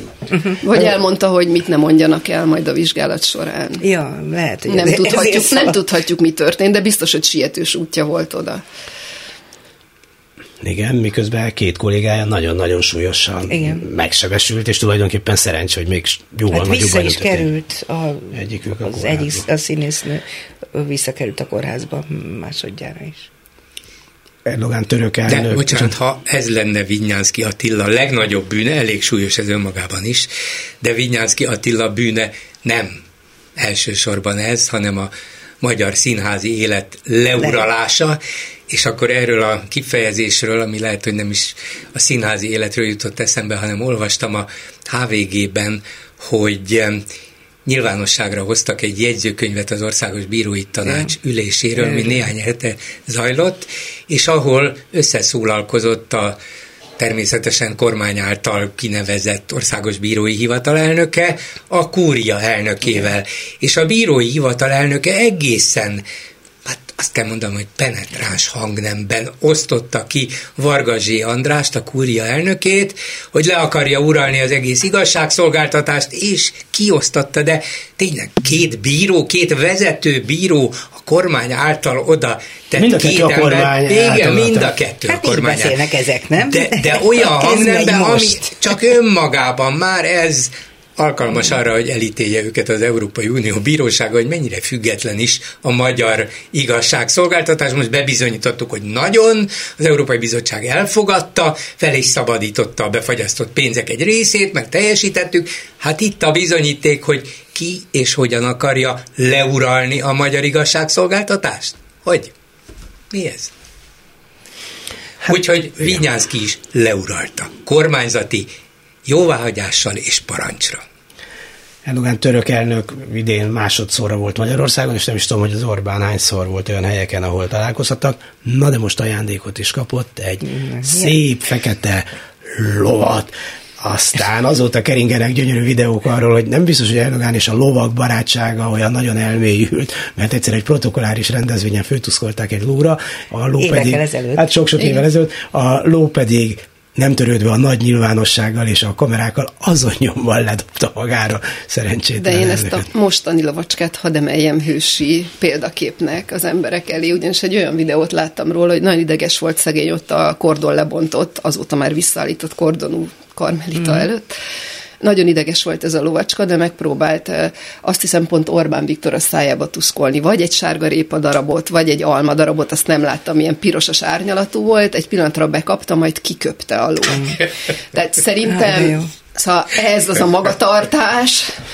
Vagy elmondta, hogy mit nem mondjanak el majd a vizsgálat során. Ja, lehet, hogy Nem ezért- tudhatjuk, ezért nem tudhatjuk, mi történt, de biztos, hogy sietős útja volt oda. Igen, miközben két kollégája nagyon-nagyon súlyosan Igen. megsebesült, és tulajdonképpen szerencsé, hogy még jóval Hát nagyobb vissza is került a, Egyikük a az egyik a színésznő visszakerült a kórházba másodjára is. Erdogan török De elnök. bocsánat, ha ez lenne Vinyánszki Attila legnagyobb bűne, elég súlyos ez önmagában is, de Vinyánszki Attila bűne nem elsősorban ez, hanem a magyar színházi élet leuralása, és akkor erről a kifejezésről, ami lehet, hogy nem is a színházi életről jutott eszembe, hanem olvastam a HVG-ben, hogy nyilvánosságra hoztak egy jegyzőkönyvet az Országos Bírói Tanács üléséről, ami néhány hete zajlott, és ahol összeszólalkozott a természetesen kormány által kinevezett országos bírói hivatal elnöke a kúria elnökével. És a bírói hivatal elnöke egészen azt kell mondanom, hogy penetráns hangnemben osztotta ki Varga Zsé Andrást, a kúria elnökét, hogy le akarja uralni az egész igazságszolgáltatást, és kiosztotta, de tényleg két bíró, két vezető bíró a kormány által oda tett Mind a két a ember. kormány Igen, mind a kettő Hát a kormány beszélnek ezek, nem? De, de olyan hangnemben, ami most. csak önmagában már ez alkalmas arra, hogy elítélje őket az Európai Unió bírósága, hogy mennyire független is a magyar igazságszolgáltatás. Most bebizonyítottuk, hogy nagyon, az Európai Bizottság elfogadta, fel is szabadította a befagyasztott pénzek egy részét, meg teljesítettük. Hát itt a bizonyíték, hogy ki és hogyan akarja leuralni a magyar igazságszolgáltatást? Hogy? Mi ez? Hát, Úgyhogy Vinyánszki is leuralta. Kormányzati jóváhagyással és parancsra. Erdogan török elnök idén másodszorra volt Magyarországon, és nem is tudom, hogy az Orbán hányszor volt olyan helyeken, ahol találkozhattak. Na de most ajándékot is kapott, egy szép fekete lovat, aztán azóta keringenek gyönyörű videók arról, hogy nem biztos, hogy Erdogan és a lovak barátsága olyan nagyon elmélyült, mert egyszer egy protokoláris rendezvényen főtuszkolták egy lóra, a ló Évekkel pedig, ezelőtt. hát sok-sok évvel ezelőtt, a ló pedig nem törődve a nagy nyilvánossággal és a kamerákkal, azon nyomban ledobta magára szerencsét. De én ezt a mostani lovacskát hadd emeljem hősi példaképnek az emberek elé, ugyanis egy olyan videót láttam róla, hogy nagyon ideges volt szegény ott a kordon lebontott, azóta már visszaállított kordonú karmelita mm. előtt. Nagyon ideges volt ez a lovacska, de megpróbált azt hiszem pont Orbán Viktor a szájába tuszkolni, vagy egy sárga répa darabot, vagy egy alma darabot, azt nem láttam, milyen pirosas árnyalatú volt, egy pillanatra bekapta, majd kiköpte a ló. Tehát Hát, szerintem. Szóval ez az a magatartás,